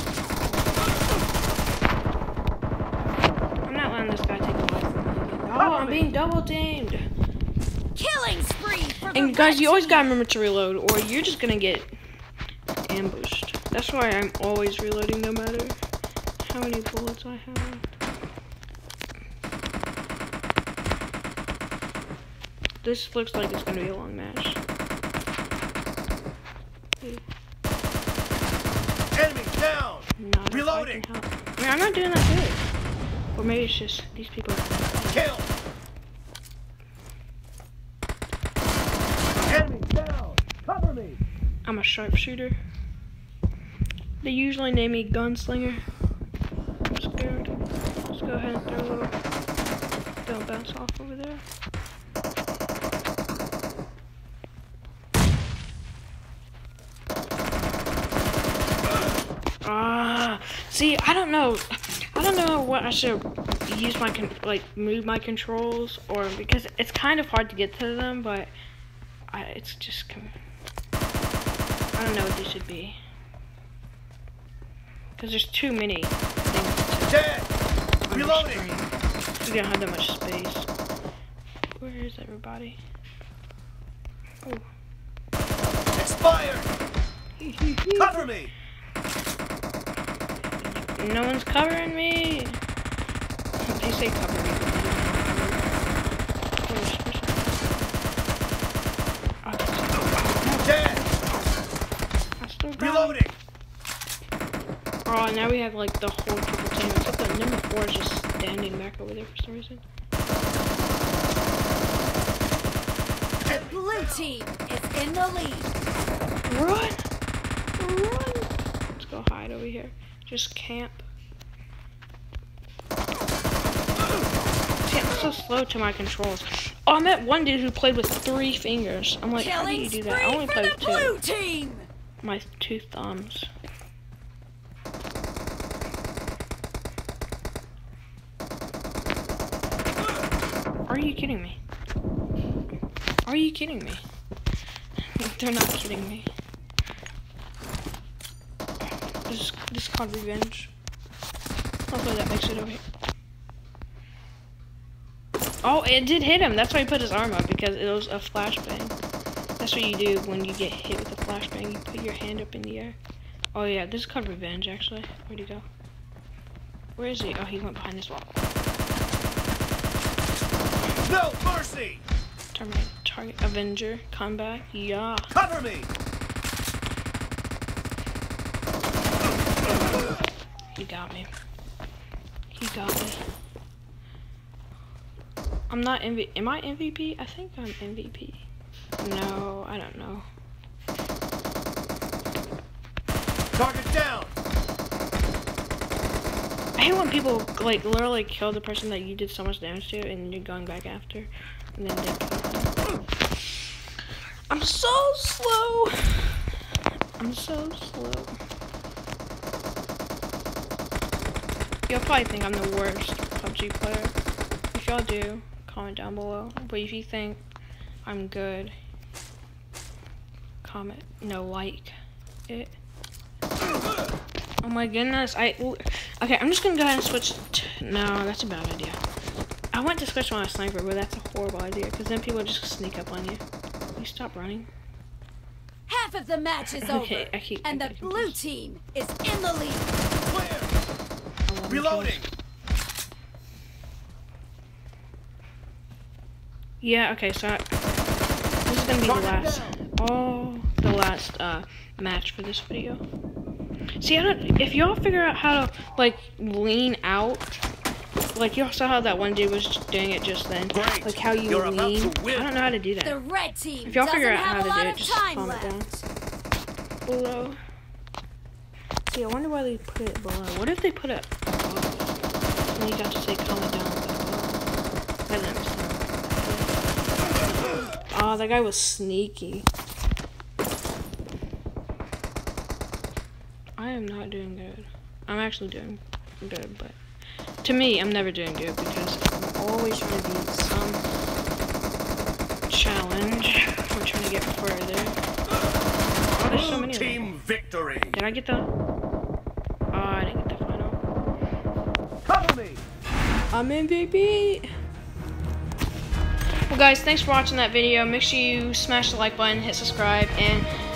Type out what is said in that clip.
I'm not letting this guy take the life from me. Oh, I'm being double teamed. Killing spree for the And guys, you always gotta remember to reload, or you're just gonna get ambushed. That's why I'm always reloading, no matter how many bullets I have. This looks like it's gonna be a long match. Enemy down. Not if I Reloading. I mean, I'm not doing that good. Or maybe it's just these people. Kill. Enemy down. Cover me. I'm a sharpshooter. They usually name me gunslinger. I'm scared. Let's go ahead and throw a little. Don't bounce off over there. Ah, see, I don't know. I don't know what I should use my con like move my controls or because it's kind of hard to get to them, but I, it's just. I don't know what these should be. Because there's too many things Dead. to your Reloading. We don't have that much space. Where is everybody? Oh. Expired. Cover me. No one's covering me. They say cover me. Where's- where's- Oh, Dead. I'm still down. Reloading. Oh, now we have like the whole triple team. Except the number four is just standing back over there for some reason. The blue team is in the lead. Run! Run! Let's go hide over here. Just camp. See, I'm so slow to my controls. Oh, I met one dude who played with three fingers. I'm like, how do you do that? I only for play with two. team. My two thumbs. Are you kidding me? Are you kidding me? They're not kidding me. This, this is called revenge. Hopefully that makes it over here. Oh, it did hit him. That's why he put his arm up because it was a flashbang. That's what you do when you get hit with a flashbang. You put your hand up in the air. Oh yeah, this is called revenge actually. Where'd he go? Where is he? Oh, he went behind this wall. No mercy. Target. Avenger. Come back. Yeah. Cover me. He got me. He got me. I'm not MV. Am I MVP? I think I'm MVP. No, I don't know. Target down. I hate when people like literally kill the person that you did so much damage to, and you're going back after, and then they. I'm so slow. I'm so slow. You'll probably think I'm the worst PUBG player. If y'all do, comment down below. But if you think I'm good, comment, no, like it. Oh my goodness, I, okay, I'm just gonna go ahead and switch, no, that's a bad idea. I went to switch on a sniper, but that's a horrible idea, because then people just sneak up on you. You stop running. Half of the match is Okay, over, keep- and the blue team is in the lead. Clear. 11 Reloading. kills. Yeah, okay, so I, this is gonna be the last, oh, the last, uh, match for this video. See, I don't, if y'all figure out how to, like, lean out, like, y'all saw how that one dude was doing it just then, Great. like, how you You're lean. I don't know how to do that. The red team If y'all figure out how to do it, of just time comment down. below. See, I wonder why they put it below. What if they put it above? And you got to say comment down. That didn't make sense. Oh, that guy was sneaky. I am not doing good. I'm actually doing good, but to me, I'm never doing good because I'm always trying to beat some challenge. I'm trying to get further. Oh, there's so many team victory. Did I get the? I'm MVP. Well, guys, thanks for watching that video. Make sure you smash the like button, hit subscribe, and